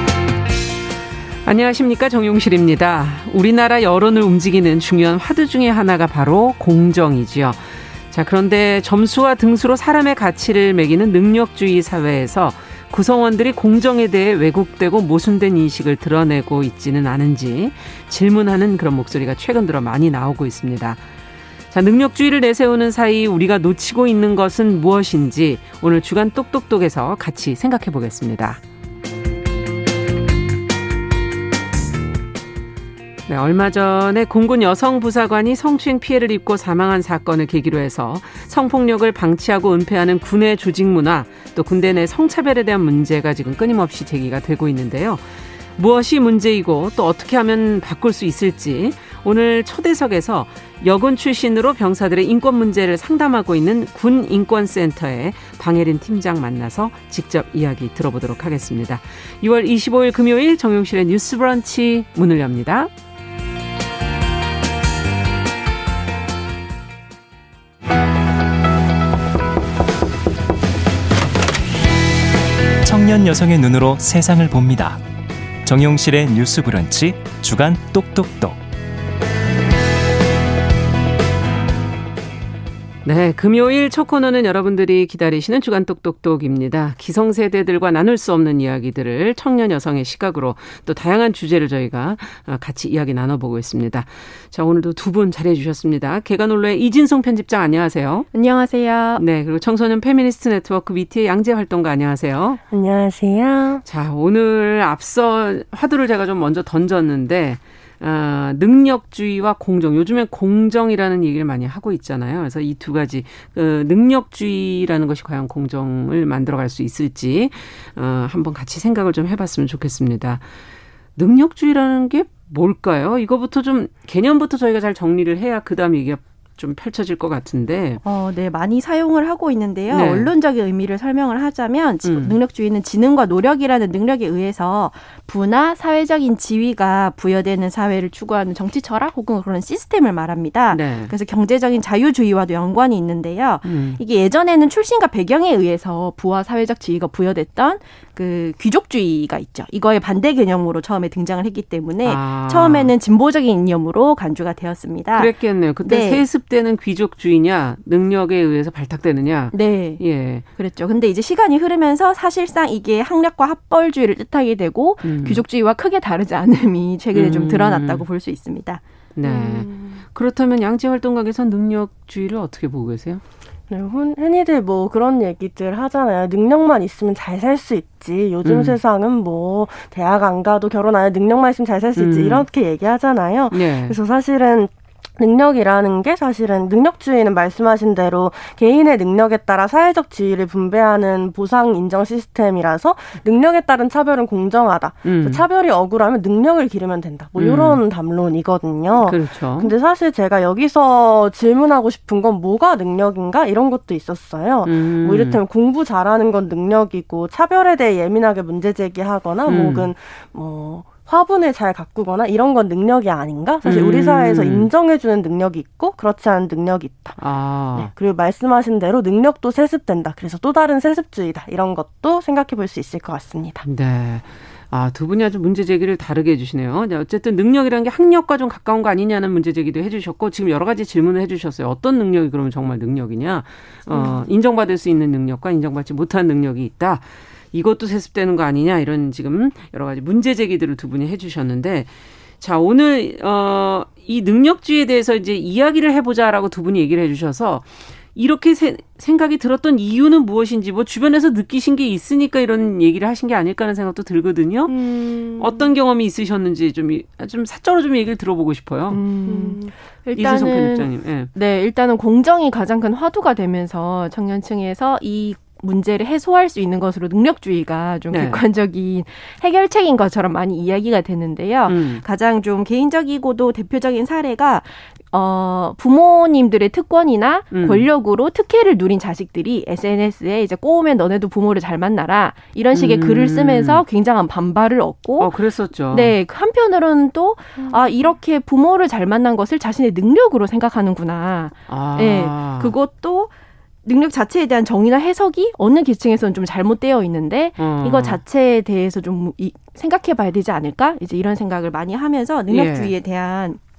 안녕하십니까 정용실입니다. 우리나라 여론을 움직이는 중요한 화두 중의 하나가 바로 공정이지요. 자 그런데 점수와 등수로 사람의 가치를 매기는 능력주의 사회에서 구성원들이 공정에 대해 왜곡되고 모순된 인식을 드러내고 있지는 않은지 질문하는 그런 목소리가 최근 들어 많이 나오고 있습니다. 자, 능력주의를 내세우는 사이 우리가 놓치고 있는 것은 무엇인지 오늘 주간 똑똑똑에서 같이 생각해 보겠습니다. 네, 얼마 전에 공군 여성 부사관이 성추행 피해를 입고 사망한 사건을 계기로 해서 성폭력을 방치하고 은폐하는 군의 조직 문화, 또 군대 내 성차별에 대한 문제가 지금 끊임없이 제기가 되고 있는데요. 무엇이 문제이고 또 어떻게 하면 바꿀 수 있을지 오늘 초대석에서 여군 출신으로 병사들의 인권 문제를 상담하고 있는 군 인권센터의 방혜린 팀장 만나서 직접 이야기 들어보도록 하겠습니다. 6월 25일 금요일 정용실의 뉴스 브런치 문을 엽니다. 청년 여성의 눈으로 세상을 봅니다. 정용실의 뉴스 브런치 주간 똑똑똑. 네, 금요일 첫 코너는 여러분들이 기다리시는 주간 똑똑똑입니다. 기성세대들과 나눌 수 없는 이야기들을 청년 여성의 시각으로 또 다양한 주제를 저희가 어, 같이 이야기 나눠보고 있습니다. 자, 오늘도 두 분 자리해 주셨습니다. 개관올로의 이진송 편집장 안녕하세요. 안녕하세요. 네, 그리고 청소년 페미니스트 네트워크 미티의 양재 활동가 안녕하세요. 안녕하세요. 자, 오늘 앞서 화두를 제가 좀 먼저 던졌는데 아, 능력주의와 공정. 요즘에 공정이라는 얘기를 많이 하고 있잖아요. 그래서 이 두 가지 그 능력주의라는 것이 과연 공정을 만들어갈 수 있을지 어, 한번 같이 생각을 좀 해봤으면 좋겠습니다. 능력주의라는 게 뭘까요? 이거부터 좀 개념부터 저희가 잘 정리를 해야 그다음 얘기가 좀 펼쳐질 것 같은데. 어, 네, 많이 사용을 하고 있는데요. 네. 언론적인 의미를 설명을 하자면 음. 능력주의는 지능과 노력이라는 능력에 의해서 부나 사회적인 지위가 부여되는 사회를 추구하는 정치 철학 혹은 그런 시스템을 말합니다. 네. 그래서 경제적인 자유주의와도 연관이 있는데요. 음. 이게 예전에는 출신과 배경에 의해서 부와 사회적 지위가 부여됐던 그 귀족주의가 있죠. 이거의 반대 개념으로 처음에 등장을 했기 때문에 아. 처음에는 진보적인 이념으로 간주가 되었습니다. 그랬겠네요. 그때 네. 세습되는 귀족주의냐, 능력에 의해서 발탁되느냐. 네. 예. 그랬죠. 근데 이제 시간이 흐르면서 사실상 이게 학력과 합벌주의를 뜻하게 되고 음. 귀족주의와 크게 다르지 않음이 최근에 좀 음. 드러났다고 볼 수 있습니다. 네. 음. 그렇다면 양재 활동가에서 능력주의를 어떻게 보고 계세요? 네, 흔- 흔히들 뭐 그런 얘기들 하잖아요. 능력만 있으면 잘 살 수 있지. 요즘 음. 세상은 뭐 대학 안 가도 결혼 안 해도 능력만 있으면 잘 살수 있지. 음. 이렇게 얘기하잖아요. 네. 그래서 사실은 능력이라는 게 사실은 능력주의는 말씀하신 대로 개인의 능력에 따라 사회적 지위를 분배하는 보상 인정 시스템이라서 능력에 따른 차별은 공정하다. 음. 차별이 억울하면 능력을 기르면 된다. 뭐 음. 이런 담론이거든요. 그렇죠. 근데 사실 제가 여기서 질문하고 싶은 건 뭐가 능력인가 이런 것도 있었어요. 음. 뭐 이를테면 공부 잘하는 건 능력이고 차별에 대해 예민하게 문제 제기하거나 음. 혹은 뭐 화분을 잘 가꾸거나 이런 건 능력이 아닌가? 사실 우리 음. 사회에서 인정해주는 능력이 있고 그렇지 않은 능력이 있다. 아. 네. 그리고 말씀하신 대로 능력도 세습된다. 그래서 또 다른 세습주의다. 이런 것도 생각해 볼 수 있을 것 같습니다. 네. 아, 두 분이 아주 문제 제기를 다르게 해주시네요. 네, 어쨌든 능력이라는 게 학력과 좀 가까운 거 아니냐는 문제 제기도 해주셨고, 지금 여러 가지 질문을 해주셨어요. 어떤 능력이 그러면 정말 능력이냐? 어, 인정받을 수 있는 능력과 인정받지 못한 능력이 있다. 이것도 세습되는 거 아니냐? 이런 지금 여러 가지 문제 제기들을 두 분이 해주셨는데, 자, 오늘, 어, 이 능력주의에 대해서 이제 이야기를 해보자라고 두 분이 얘기를 해주셔서, 이렇게 세- 생각이 들었던 이유는 무엇인지 뭐 주변에서 느끼신 게 있으니까 이런 얘기를 하신 게 아닐까 하는 생각도 들거든요. 음. 어떤 경험이 있으셨는지 좀, 이- 좀 사적으로 좀 얘기를 들어보고 싶어요. 음. 이수성 일단은. 예. 네, 일단은 공정이 가장 큰 화두가 되면서 청년층에서 이 문제를 해소할 수 있는 것으로 능력주의가 좀 네. 객관적인 해결책인 것처럼 많이 이야기가 되는데요. 음. 가장 좀 개인적이고도 대표적인 사례가 어 부모님들의 특권이나 음. 권력으로 특혜를 누린 자식들이 SNS에 이제 꼬우면 너네도 부모를 잘 만나라 이런 식의 음. 글을 쓰면서 굉장한 반발을 얻고 어, 그랬었죠. 네, 한편으로는 또, 아, 이렇게 부모를 잘 만난 것을 자신의 능력으로 생각하는구나. 아. 네, 그것도 능력 자체에 대한 정의나 해석이 어느 계층에서는 좀 잘못되어 있는데 어. 이거 자체에 대해서 좀 이, 생각해봐야 되지 않을까? 이제 이런 생각을 많이 하면서 능력주의에 예. 대한